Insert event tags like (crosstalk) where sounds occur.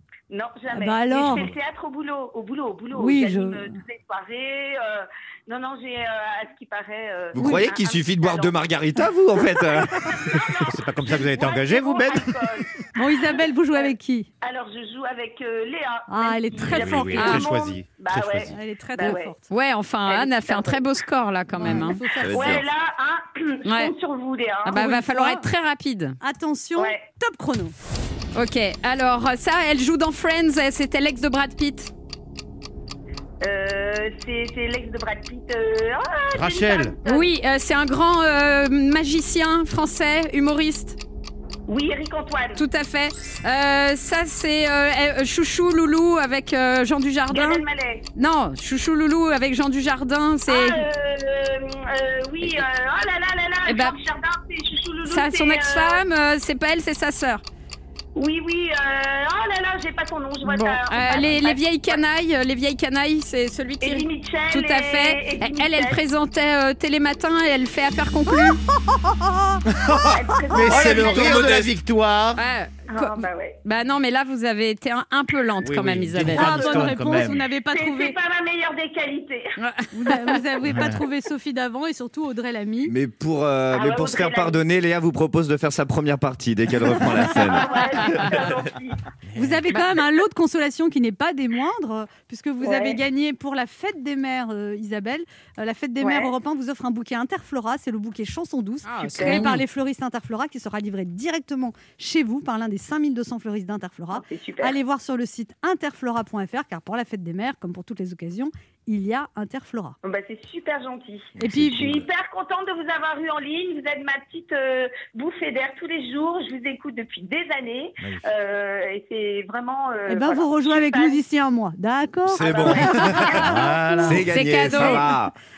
Non, jamais. Ah bah Et alors. Je fais le théâtre au boulot, au boulot, au boulot. Oui, J'anime, je- euh, Toutes les soirées. euh, Non, non, j'ai, euh, à ce qui paraît. euh, Vous un- croyez un qu'il petit suffit de boire talent. deux margaritas, vous, en fait euh (laughs) C'est pas comme ça que vous avez été Moi, engagé, vous, zéro Ben alcool. Bon, Isabelle, vous jouez avec qui Alors, je joue avec euh, Léa. Ah, elle est qui- très j'aime forte, tout Oui, le Ah. très monde. choisi. Bah très ouais. choisi. Elle est très Bah très ouais. forte. Ouais, enfin, Elle est Anne a fait un super très beau score là quand même. hein. Faut faire Ouais. ça. Ouais, là, hein, je Ouais. compte sur vous, Léa. Ah bah Pour va une falloir fois. être très rapide. Attention, Ouais. top chrono. Ok, alors ça, elle joue dans Friends, elle, c'était l'ex de Brad Pitt. Euh, c'est c'est l'ex de Brad Pitt. euh, ah, Rachel. Oui, euh, c'est un grand euh, magicien français, humoriste. oui, Eric Antoine. Tout à fait. Euh, ça, c'est euh, euh, Chouchou Loulou avec euh, Jean Dujardin. Gad Elmaleh. Non, Chouchou Loulou avec Jean Dujardin, Ah, c'est... euh, euh, oui, euh, oh là là là là, Eh ben, Georges Jardin, c'est Chouchou Loulou. Ça, c'est, son euh, ex-femme, euh, c'est pas elle, c'est sa sœur. oui, oui, euh, oh là là, j'ai pas son nom, je vois Bon, ça. on euh, passe, les, on les passe. vieilles canailles, euh, les vieilles canailles, c'est celui qui. Eddie Mitchell. Tout à et- fait. Eddie Elle, elle Mitchell. présentait euh, Télématin et elle fait affaire conclue. Elle Oh, présente- Mais c'est le le rire rire de Oh, la modeste. victoire. Ouais. Ah, bah ouais. Bah non, mais là vous avez été un, un peu lente Oui, quand oui, même, dites- Isabelle. Ah, Ah, bonne bonne Stone, quand réponse, même. vous n'avez pas C'est c'est trouvé. pas ma meilleure des qualités. Vous n'avez pas trouvé Sophie d'avant et surtout Audrey Lamy. Mais pour, euh, Ah mais ouais, pour se Audrey faire Lamy. pardonner, Léa vous propose de faire sa première partie dès qu'elle reprend la scène. Ah ouais, c'est super gentil. Vous avez quand même un lot de consolation qui n'est pas des moindres, euh, puisque vous Ouais. avez gagné pour la fête des mères, euh, Isabelle. Euh, la fête des Ouais. mères européen vous offre un bouquet Interflora, c'est le bouquet Chanson douce. Ah, c'est Créé bon. par les fleuristes Interflora qui sera livré directement chez vous par l'un des 5200 fleuristes d'Interflora. Ah, C'est super. Allez voir sur le site interflora.fr car pour la fête des mères, comme pour toutes les occasions, il y a Interflora. Bon, bah, c'est super gentil. Et Je puis, suis hyper contente de vous avoir eu en ligne. Vous êtes ma petite euh, bouffée d'air tous les jours. Je vous écoute depuis des années. Magnifique. Euh, et c'est vraiment. euh, eh ben, voilà. vous rejoignez avec Je nous suis d'ici un mois, d'accord (laughs) C'est bon, Voilà. c'est gagné, cadeau. ça va.